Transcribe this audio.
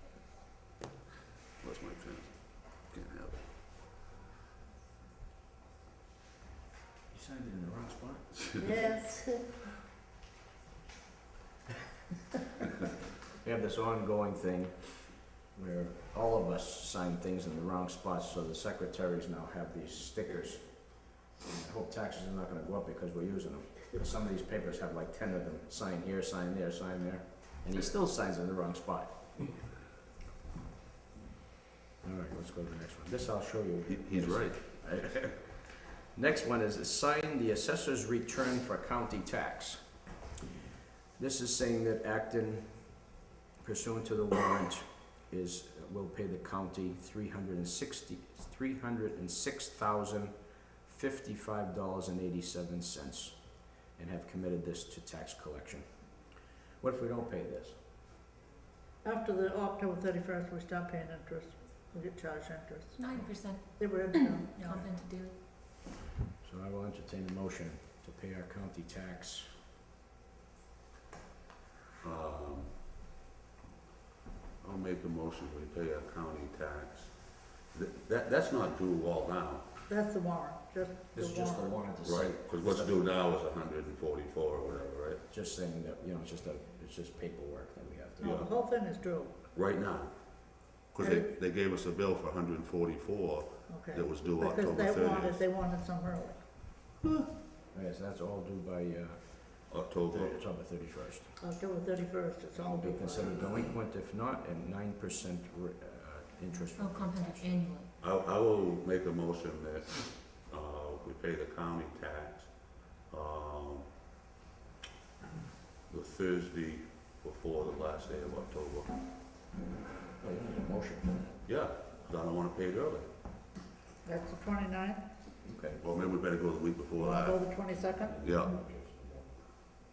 Lost my pen. Can't have it. You signed it in the wrong spot. Yes. We have this ongoing thing where all of us sign things in the wrong spots, so the secretaries now have these stickers. And I hope taxes are not gonna go up because we're using them. But some of these papers have like ten of them, sign here, sign there, sign there, and he still signs in the wrong spot. All right, let's go to the next one. This I'll show you. He, he's right. Right. Next one is sign the assessor's return for county tax. This is saying that Acton pursuant to the warrant is, will pay the county three hundred and sixty, three hundred and six thousand fifty-five dollars and eighty-seven cents and have committed this to tax collection. What if we don't pay this? After the October thirty-first, we stop paying interest, we get charged interest. Nine percent They were in town. comp to do. So I will entertain a motion to pay our county tax. Um, I'll make a motion, we pay our county tax. Th- That, that's not due all now, That's the warrant, just This is the just the warrant warrant. to say. right? Cause what's due now is hundred and forty-four or whatever, right? Just saying that, you know, it's just a, it's just paperwork that we have to. No, Yeah. the whole thing is due, Right now. Cause they, they gave us a bill for hundred and forty-four okay. that was due Because October they wanted, thirtieth. they wanted some early. Yes, that's all due by, uh, October, October thirty-first. October thirty-first, it's all Will due. be considered delinquent if not, and nine percent, uh, interest. Oh, comp annually. I, I will make a motion that, uh, we pay the county tax, um, the Thursday before the last day of October. Oh, you need a motion for that. Yeah, 'cause I don't wanna pay it early. That's the twenty-ninth, Okay. Well, maybe we better go the week before that. October twenty-second, Yeah.